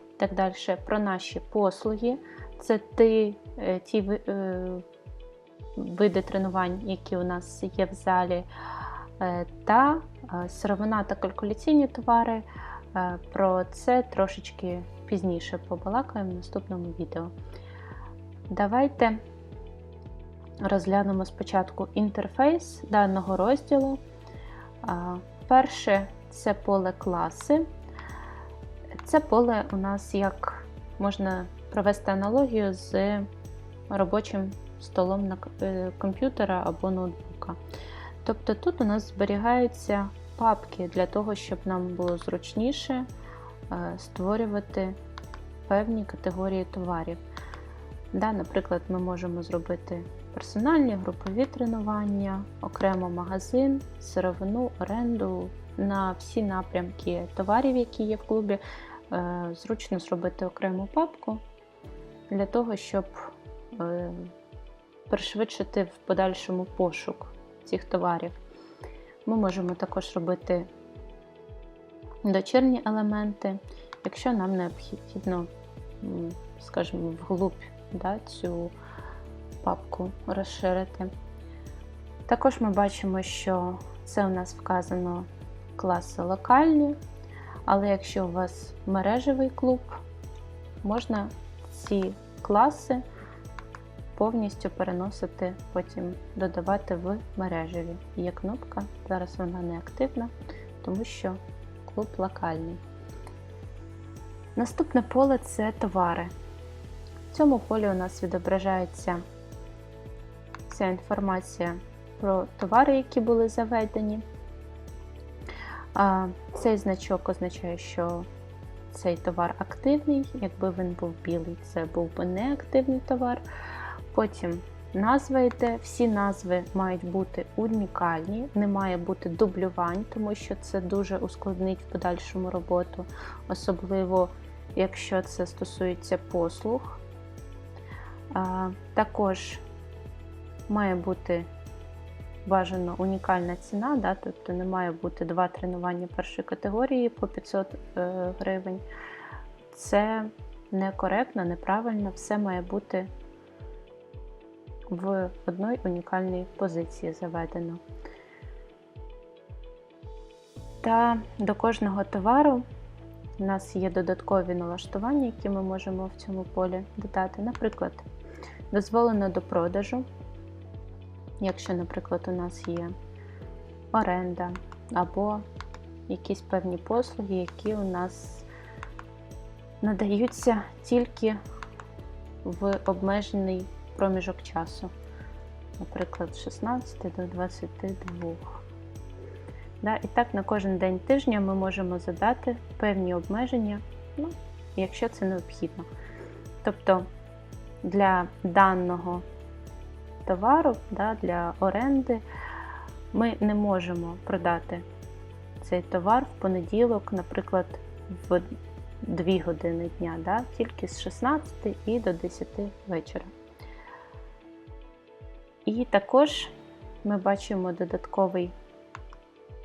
так далі. Про наші послуги. Це ті, е, ті е, види тренувань, які у нас є в залі, е, та сировина та калькуляційні товари. Про це трошечки пізніше побалакаємо в наступному відео. Давайте розглянемо спочатку інтерфейс даного розділу. Перше це поле класи. Це поле у нас як можна провести аналогію з робочим столом на е, комп'ютера або ноутбука. Тобто тут у нас зберігаються папки для того, щоб нам було зручніше е, створювати певні категорії товарів. Да, наприклад, ми можемо зробити персональні групові тренування, окремо магазин, сировину, оренду на всі напрямки товарів, які є в клубі. Е, Зручно зробити окрему папку для того, щоб е, пришвидшити в подальшому пошук цих товарів. Ми можемо також робити дочірні елементи, якщо нам необхідно, скажімо, вглубь да, цю папку розширити. Також ми бачимо, що це у нас вказано класи локальні, але якщо у вас мережевий клуб, можна ці класи повністю переносити, потім додавати в мережеві. Є кнопка, зараз вона не активна, тому що клуб локальний. Наступне поле це товари. В цьому полі у нас відображається вся інформація про товари, які були заведені. Цей значок означає, що цей товар активний. Якби він був білий, це був би неактивний товар. Потім назва йде, всі назви мають бути унікальні, не має бути дублювань, тому що це дуже ускладнить в подальшому роботу, особливо якщо це стосується послуг. Також має бути бажано унікальна ціна, да, тобто не має бути два тренування першої категорії по 500 е, гривень. Це некоректно, неправильно, все має бути в одній унікальній позиції заведено. Та до кожного товару у нас є додаткові налаштування, які ми можемо в цьому полі додати. Наприклад, дозволено до продажу. Якщо, наприклад, у нас є оренда або якісь певні послуги, які у нас надаються тільки в обмежений проміжок часу, наприклад, з 16 до 22. Да, і так на кожен день тижня ми можемо задати певні обмеження, ну, якщо це необхідно. Тобто для даного товару, да, для оренди, ми не можемо продати цей товар в понеділок, наприклад, в 2 години дня, да, тільки з 16 і до 10 вечора. І також ми бачимо додатковий,